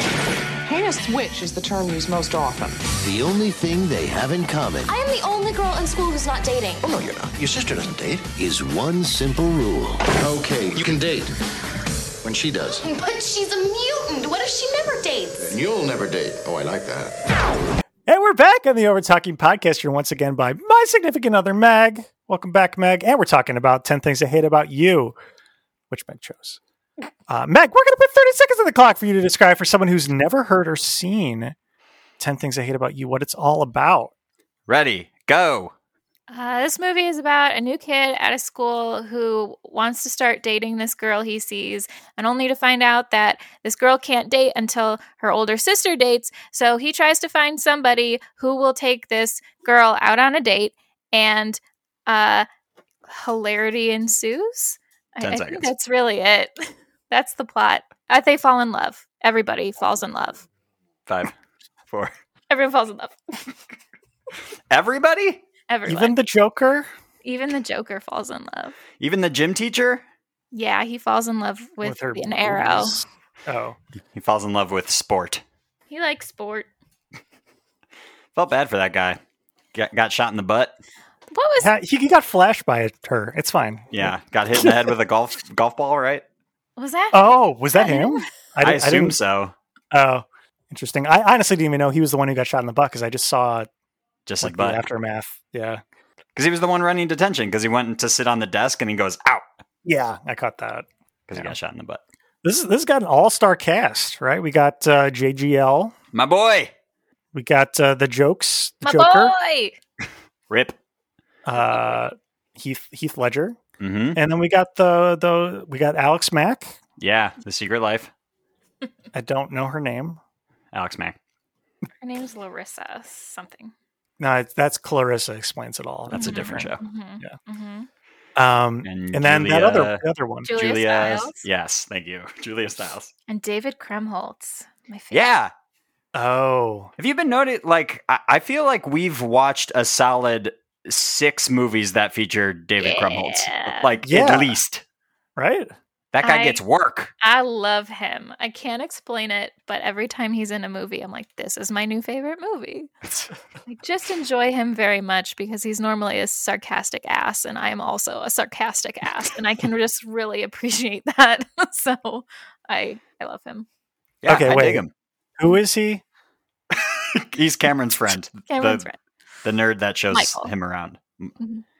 Heinous witch is the term used most often. The only thing they have in common I am the only girl in school who's not dating. Oh, No, you're not. Your sister doesn't date. is one simple rule. Okay, you can date when she does. But she's a mutant. What if she never dates? And you'll never date. Oh, I like that. And we're back on the Over Talking podcast here once again by my significant other, Meg. Welcome back, Meg. And we're talking about 10 Things I Hate About You, which Meg chose. Uh, Meg, we're going to put 30 seconds on the clock for you to describe for someone who's never heard or seen 10 Things I Hate About You what it's all about. Ready, go. Uh, this movie is about a new kid at a school who wants to start dating this girl he sees, and only to find out that this girl can't date until her older sister dates. So he tries to find somebody who will take this girl out on a date, and uh, hilarity ensues. I- Ten I, think seconds. that's really it. that's the plot. Uh, they fall in love. Everybody falls in love. Five, four. Everyone falls in love. Everybody, Everyone. Even the Joker? Even the Joker falls in love. even the gym teacher, Yeah, he falls in love with, an arrow. boobies. Oh. he falls in love with sport. He likes sport. Felt bad for that guy. Got, got shot in the butt. What was Ha- He he got flashed by her. It's fine. Yeah, got hit in the head with a golf golf ball. Right? was that? Oh, was that him? I, didn't- assume didn't- so. Oh, interesting. I honestly didn't even know he was the one who got shot in the butt because I just saw Just like like the butt. aftermath. Yeah. Because he was the one running detention. Because he went to sit on the desk and he goes out Yeah. I caught that. because he Yeah. got shot in the butt. This is this has got an all star cast, right? We got uh, JGL, My boy, we got uh, the jokes, the my Joker, boy. rip. uh, Heath Heath Ledger, Mm-hmm. and then we got the the we got Alex Mack. Yeah, the Secret Life. I don't know her name. Alex Mack. Her name's Larissa something. No, it's- that's Clarissa explains it all. That's a different show. Mhm, mhm. Um, And, and then that Julia- other the other one. Julia, Julia. Stiles Yes, thank you, Julia Stiles. and David Kremholtz. My favorite. Yeah. Oh, Have you been noted? Like, I, I feel like we've watched a solid six movies that feature David Yeah. Krumholtz. Like, Yeah. at least right. that guy I- gets work. I love him. I can't explain it, but every time he's in a movie, I'm like, this is my new favorite movie. I just enjoy him very much because he's normally a sarcastic ass, and I am also a sarcastic ass, and I can just really appreciate that. so I I love him. Yeah, Okay, I wait. dig him. Who is he? He's Cameron's friend, Cameron's the, right. the nerd that shows Michael. him around.